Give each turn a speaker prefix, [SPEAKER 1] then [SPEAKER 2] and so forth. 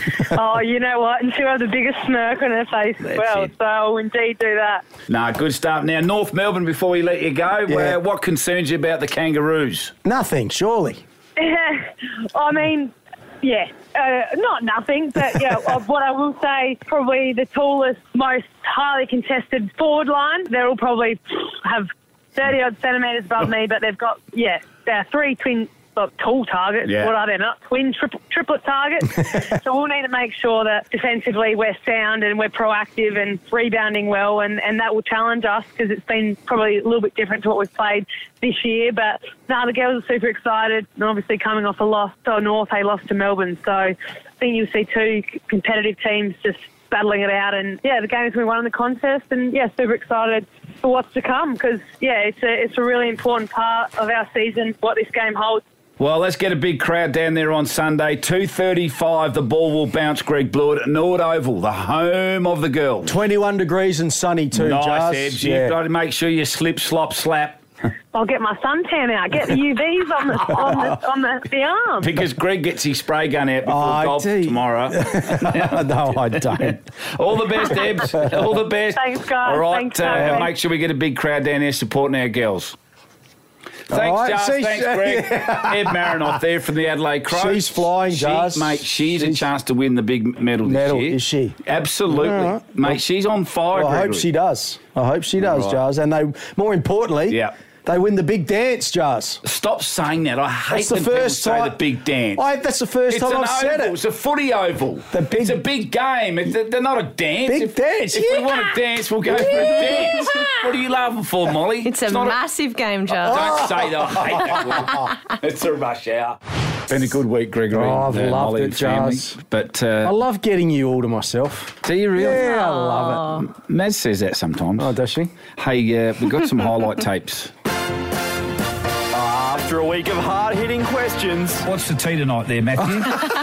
[SPEAKER 1] oh, you know what? And she'll have the biggest smirk on her face as well. So I'll indeed do that.
[SPEAKER 2] Nah, good stuff. Now, North Melbourne. Before we let you go,
[SPEAKER 3] Yeah.
[SPEAKER 2] uh, what concerns you about the Kangaroos?
[SPEAKER 3] Nothing, surely.
[SPEAKER 1] I mean, yeah, uh, not nothing, but yeah, of what I will say, probably the tallest, most highly contested forward line. They're all probably have 30 odd centimetres above me, but they've got, yeah, they're three twin. Well, tall targets.
[SPEAKER 4] Yeah.
[SPEAKER 1] What are they? Not twin, tripl- triplet targets. so we'll need to make sure that defensively we're sound and we're proactive and rebounding well, and, and that will challenge us because it's been probably a little bit different to what we've played this year. But no, the girls are super excited, and obviously coming off a loss to North, they lost to Melbourne. So I think you'll see two c- competitive teams just battling it out, and yeah, the game's been won in the contest, and yeah, super excited. For what's to come, because yeah, it's a it's a really important part of our season. What this game holds.
[SPEAKER 2] Well, let's get a big crowd down there on Sunday. 2.35, the ball will bounce Greg Blewett at Nord Oval, the home of the girls.
[SPEAKER 3] 21 degrees and sunny too,
[SPEAKER 2] nice,
[SPEAKER 3] Jars.
[SPEAKER 2] Ebs.
[SPEAKER 3] Yeah.
[SPEAKER 2] You've got to make sure you slip, slop, slap.
[SPEAKER 1] I'll get my suntan out. Get the UVs on the on the, on the, the arm.
[SPEAKER 2] Because Greg gets his spray gun out before
[SPEAKER 3] Oh,
[SPEAKER 2] golf
[SPEAKER 3] gee.
[SPEAKER 2] tomorrow.
[SPEAKER 3] no, I don't.
[SPEAKER 2] All the best, Ebs. All the best.
[SPEAKER 1] Thanks, guys.
[SPEAKER 2] All right,
[SPEAKER 1] Thanks,
[SPEAKER 2] uh,
[SPEAKER 1] guys.
[SPEAKER 2] make sure we get a big crowd down there supporting our girls. Thanks,
[SPEAKER 3] right,
[SPEAKER 2] Jars.
[SPEAKER 3] see-
[SPEAKER 2] Thanks, Greg. Ed Marinoff there from the Adelaide Crows.
[SPEAKER 3] She's flying,
[SPEAKER 2] She-
[SPEAKER 3] Jars.
[SPEAKER 2] Mate, she's, a chance to win the big medal this medal, year. Is
[SPEAKER 3] she?
[SPEAKER 2] Absolutely.
[SPEAKER 3] All right.
[SPEAKER 2] Mate, she's on fire.
[SPEAKER 3] Well, I hope
[SPEAKER 2] Gregory.
[SPEAKER 3] she does. I hope she does,
[SPEAKER 2] Right.
[SPEAKER 3] Jars. And they, more importantly, they win the big dance, Jars.
[SPEAKER 2] Stop saying that. I hate
[SPEAKER 3] That's the
[SPEAKER 2] when people
[SPEAKER 3] first
[SPEAKER 2] say
[SPEAKER 3] time-
[SPEAKER 2] the big dance.
[SPEAKER 3] I- that's the first
[SPEAKER 2] It's
[SPEAKER 3] time
[SPEAKER 2] an
[SPEAKER 3] I've said
[SPEAKER 2] oval.
[SPEAKER 3] it.
[SPEAKER 2] It's a footy oval. it's a big game. It's they're not a dance.
[SPEAKER 3] Big
[SPEAKER 2] if,
[SPEAKER 3] dance.
[SPEAKER 2] If we want to dance, we'll go for a dance. What are you laughing for, Molly?
[SPEAKER 5] It's a
[SPEAKER 2] not
[SPEAKER 5] massive game, Josh.
[SPEAKER 2] Don't say that. I hate that word. It's a rush hour. Been a good week, Gregory.
[SPEAKER 3] Oh, I've
[SPEAKER 2] and, uh,
[SPEAKER 3] loved
[SPEAKER 2] Molly
[SPEAKER 3] it,
[SPEAKER 2] and family.
[SPEAKER 3] Jars.
[SPEAKER 2] But
[SPEAKER 3] I
[SPEAKER 2] uh,
[SPEAKER 3] love getting you all to myself.
[SPEAKER 2] do you really?
[SPEAKER 3] Yeah, I love
[SPEAKER 2] it. Maz says that sometimes. Oh,
[SPEAKER 3] does she?
[SPEAKER 2] Hey, uh, we've got some highlight tapes.
[SPEAKER 6] After a week of hard hitting questions.
[SPEAKER 2] What's the tea tonight there, Matthew?